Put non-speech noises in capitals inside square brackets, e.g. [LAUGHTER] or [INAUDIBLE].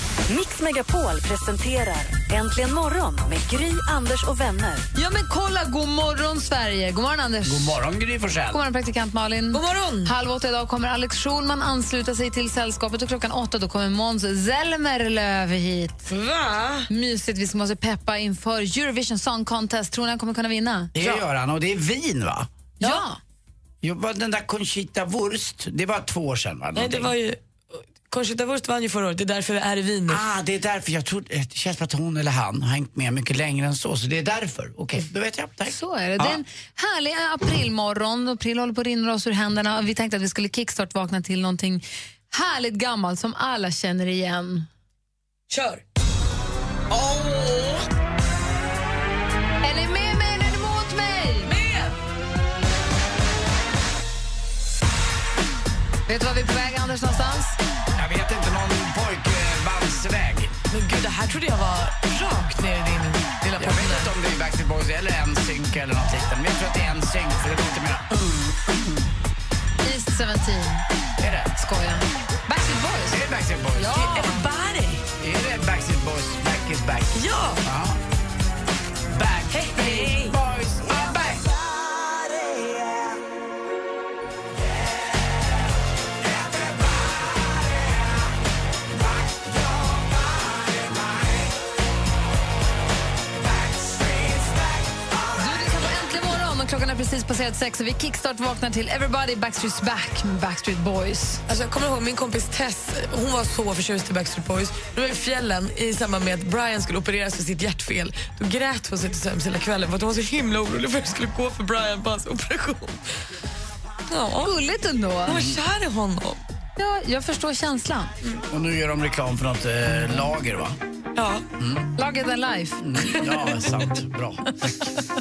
Mix Megapol presenterar Äntligen morgon med Gry, Anders och vänner. Ja men kolla, god morgon Sverige! God morgon Anders! God morgon Gry Forssell. God morgon, praktikant Malin. God morgon. Halv åtta idag kommer Alex Schulman ansluta sig till sällskapet och klockan åtta då kommer Måns Zelmerlöw hit. Va? Mysigt, vi måste peppa inför Eurovision Song Contest. Tror ni han kommer kunna vinna? Det gör han och det är vin va? Ja! Jo, vad- den där Conchita Wurst, det var två år sedan va? Nej, det Någonting. var ju... Conchita Wurst vann ju förra året, det är därför vi är i Wien nu. Ah, det är därför. Jag tror, det känns som att hon eller han har hängt med mycket längre än så, så det är därför. Okej, då vet jag. Tack. Så är det. Ja. Det är en härlig aprilmorgon. April håller på att rinna oss ur händerna. Vi tänkte att vi skulle kickstart-vakna till någonting härligt gammalt som alla känner igen. Kör! Är ni med mig eller är ni mot mig? Med! Vet du var vi är på väg, Anders, någonstans? Jag vet inte, någon pojkbandsväg. Men gud, det här trodde jag var rakt ner i din lilla Jag vet inte podd. om det är Backstreet Boys eller NSYNC eller något liknande, men jag tror att det är NSYNC för det låter mer... East 17. Är Mm, det? Skojar. Backstreet Boys. Är det Backstreet Boys? Ja. Everybody! Är det Backstreet Boys? Back is back. Ja! Ja. Back. Hey, hey. Boys are back. Du lyssnar på Äntligen morgon och klockan är precis passerat sex och vi kickstart vaknar till Everybody Backstreet's Back med Backstreet Boys. Alltså, jag kommer ihåg min kompis Tess, hon var så förtjust i Backstreet Boys. Det var i fjällen i samband med att Brian skulle opereras för sitt hjärtfel. Då grät hon sig till sömns hela kvällen för att hon var så himla orolig för att det skulle gå för Brian på hans operation. Ja, Gulligt ändå. hon var kär i honom. Ja, jag förstår känslan. Och nu gör de reklam för något eh, lager, [LAUGHS] va? Ja, Mm. Laget and life. Ja, sant. Bra.